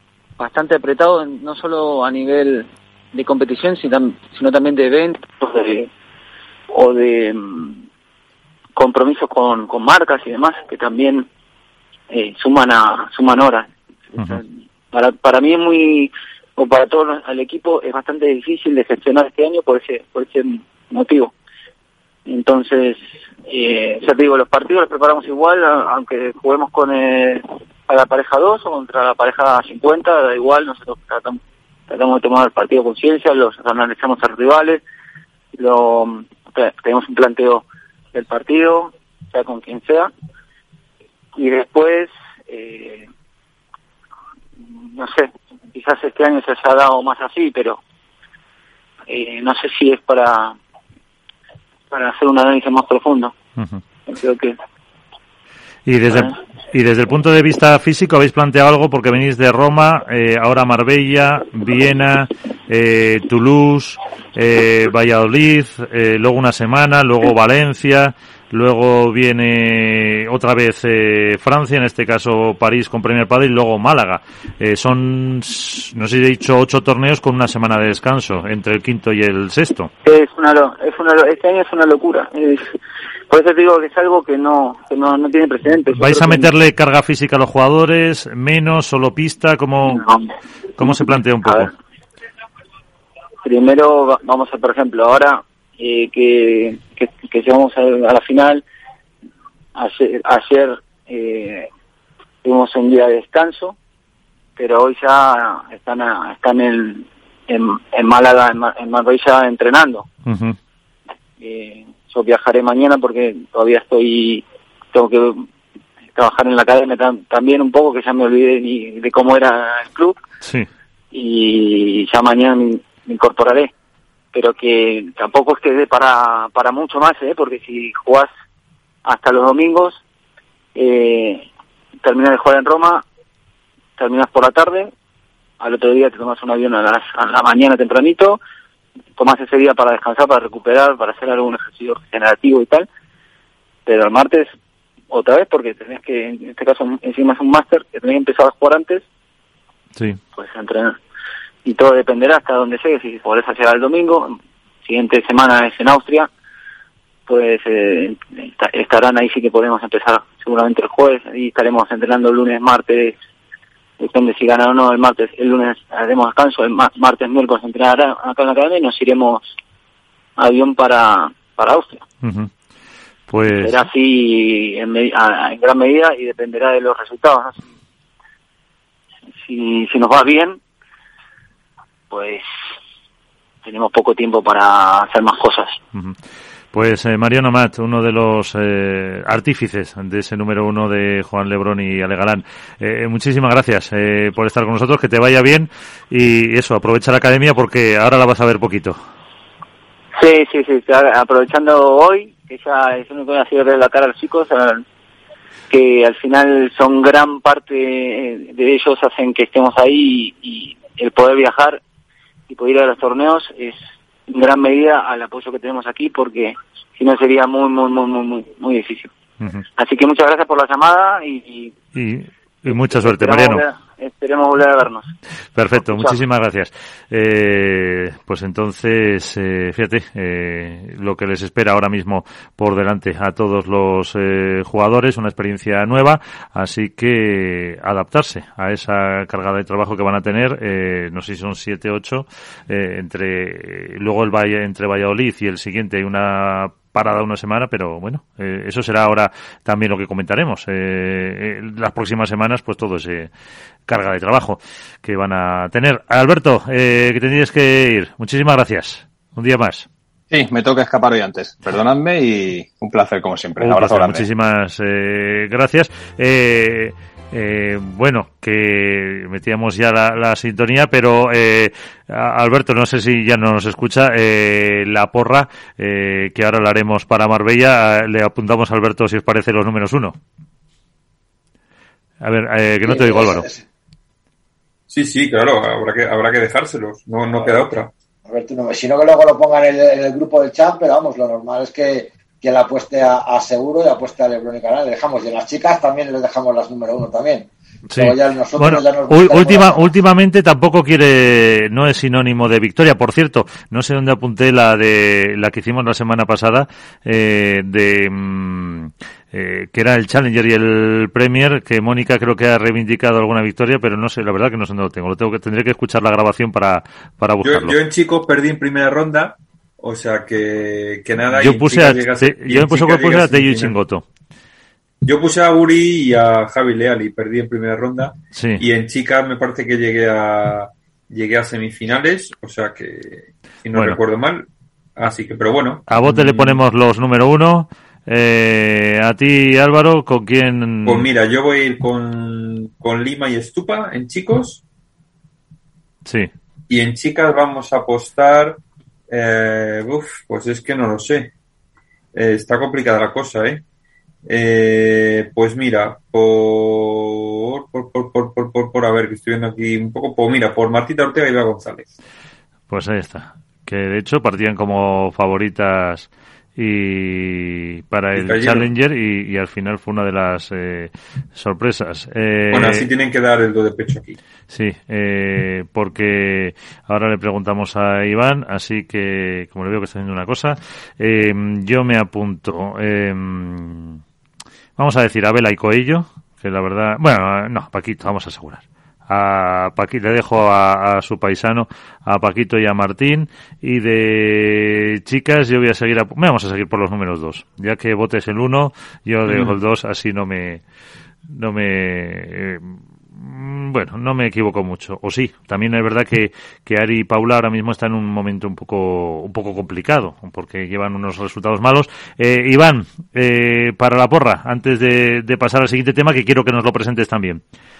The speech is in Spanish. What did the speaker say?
bastante apretado, no solo a nivel de competición, sino, también de eventos o de mm, compromisos con, con marcas y demás, que también eh, suman a suman horas. para, para mí es muy, o para todo el equipo, es bastante difícil de gestionar este año por ese, por ese motivo. Entonces, eh, ya te digo, los partidos los preparamos igual, aunque juguemos con eh, a la pareja 2 o contra la pareja 50, da igual, nosotros tratamos, tratamos de tomar el partido con ciencia, los analizamos a los rivales, lo, tenemos un planteo del partido, sea con quien sea, y después, eh, no sé, quizás este año se haya dado más así, pero eh, no sé si es para para hacer un análisis más profundo. Creo que y desde, y desde el punto de vista físico, ¿habéis planteado algo? Porque venís de Roma, eh, ahora Marbella, Viena, eh, Toulouse, eh, Valladolid, eh, luego una semana, luego Valencia, luego viene otra vez eh, Francia, en este caso París con Premier Padre y luego Málaga. Eh, son, no sé si he dicho, ocho torneos con una semana de descanso entre el quinto y el sexto. Es una, es una, este año es una locura. Por eso te digo que es algo que no, que no, no tiene precedentes. ¿Vais a meterle carga física a los jugadores? ¿Menos? ¿Solo pista? ¿Cómo, ¿cómo se plantea un poco? Primero vamos a, por ejemplo, ahora eh, que, que, llegamos a, la final, ayer, ayer eh, tuvimos un día de descanso, pero hoy ya están, a- están en, en, en Málaga, en, Ma- en Marbella entrenando. Eh, yo viajaré mañana porque todavía estoy, tengo que trabajar en la academia tam- también un poco, que ya me olvidé ni de cómo era el club Sí. y ya mañana me, me incorporaré. Pero que tampoco es que dé para, para mucho más, ¿eh? porque si jugás hasta los domingos, eh, terminas de jugar en Roma, terminas por la tarde, al otro día te tomas un avión a, las, a la mañana tempranito, tomas ese día para descansar, para recuperar, para hacer algún ejercicio regenerativo y tal, pero el martes otra vez porque tenés que, en este caso encima es un máster, que tenés que empezar a jugar antes, Sí. pues a entrenar. Y todo dependerá hasta dónde llegues, si podés llegar el domingo, siguiente semana es en Austria, pues eh, esta- estarán ahí sí que podemos empezar seguramente el jueves y estaremos entrenando el lunes, martes, depende si ganan o no el martes, el lunes haremos descanso, el ma- martes, miércoles entrenará acá en la academia y nos iremos a avión para, para Austria. Pues Será así en, en gran medida y dependerá de los resultados. ¿no? Si, si nos va bien, pues tenemos poco tiempo para hacer más cosas. Pues eh, Mariano Mat, uno de los eh, artífices de ese número uno de Juan Lebrón y Ale Galán. Eh, muchísimas gracias eh, por estar con nosotros, que te vaya bien y eso, aprovecha la academia porque ahora la vas a ver poquito. Sí, sí, sí, aprovechando hoy, que ya es único que ha sido ver la cara a los chicos, que al final son gran parte eh, de ellos hacen que estemos ahí y el poder viajar y poder ir a los torneos es en gran medida al apoyo que tenemos aquí porque si no sería muy, muy, muy, muy, muy, muy difícil. Así que muchas gracias por la llamada y, y mucha suerte, Mariano. Esperemos volver a vernos. Perfecto, muchísimas gracias. Eh, pues entonces, eh, fíjate, eh, lo que les espera ahora mismo por delante a todos los eh, jugadores, una experiencia nueva, así que adaptarse a esa carga de trabajo que van a tener, eh, no sé si son siete, ocho, eh, entre, luego el Valle, entre Valladolid y el siguiente hay una parada una semana, pero bueno, eh, eso será ahora también lo que comentaremos. Eh, eh, las próximas semanas, pues todo ese carga de trabajo que van a tener. Alberto, eh, que tendrías que ir. Muchísimas gracias. Un día más. Sí, me toca escapar hoy antes. Perdonadme y un placer como siempre. Un Un abrazo placer. Muchísimas eh, gracias. Eh, eh, bueno, que metíamos ya la, la sintonía, pero eh, Alberto, no sé si ya no nos escucha, eh, la porra, eh, que ahora la haremos para Marbella, eh, le apuntamos a Alberto si os parece los números uno. A ver, eh, que no te digo Álvaro. Sí, sí, claro, habrá que, habrá que dejárselos, no, no queda otra. A ver, tú no, si no que luego lo pongan en el, en el grupo del chat, pero vamos, lo normal es que, que la apueste a, a seguro y apueste a Lebron y Canal. Le dejamos, y en las chicas también les dejamos las número uno también. Sí. Luego ya nosotros Bueno, ya nos ul- buscaremos última, últimamente tampoco quiere, no es sinónimo de victoria. Por cierto, no sé dónde apunté la de la que hicimos la semana pasada eh, de mm, eh, que era el Challenger y el Premier, que Mónica creo que ha reivindicado alguna victoria, pero no sé, la verdad que no sé dónde lo tengo. Lo tengo que tendré que escuchar la grabación para para Yo, buscarlo. yo en chicos perdí en primera ronda, o sea que, que nada. Yo puse a, llegas- te- yo me puse, puse a semifinal. Chingoto. Yo puse a Uri y a Javi Leal y perdí en primera ronda. Sí. Y en chicas me parece que llegué a llegué a semifinales, o sea que si no Bueno. recuerdo mal. Así que, pero bueno. A Bote le Mm, ponemos los número uno. Eh, a ti, Álvaro, ¿con quién? Pues mira, yo voy a ir con, con Lima y Estupa en chicos. Sí. Y en chicas vamos a apostar. Eh, uf, pues es que no lo sé. Eh, está complicada la cosa, ¿eh? Eh, pues mira, por, por, por, por, por, por, por, a ver, que estoy viendo aquí un poco, pues mira, por Martita Ortega y Eva González. Pues ahí está. Que de hecho partían como favoritas y para el. Challenger y, y al final fue una de las eh, sorpresas. Eh, Bueno, así tienen que dar el do de pecho aquí. Sí, eh, porque ahora le preguntamos a Iván, así que como le veo que está haciendo una cosa, eh, yo me apunto. eh, vamos a decir Abela y Coello, que la verdad, bueno, no, Paquito, vamos a asegurar. A Paquito, le dejo a, su paisano, a Paquito y a Martín. Y de chicas, yo voy a seguir, a, vamos a seguir por los números dos. Ya que votes el uno, yo dejo el dos, así no me, no me, eh, bueno, no me equivoco mucho. O sí, también es verdad que, que Ari y Paula ahora mismo están en un momento un poco, un poco complicado, porque llevan unos resultados malos. Eh, Iván, eh, para la porra, antes de, de pasar al siguiente tema, que quiero que nos lo presentes también.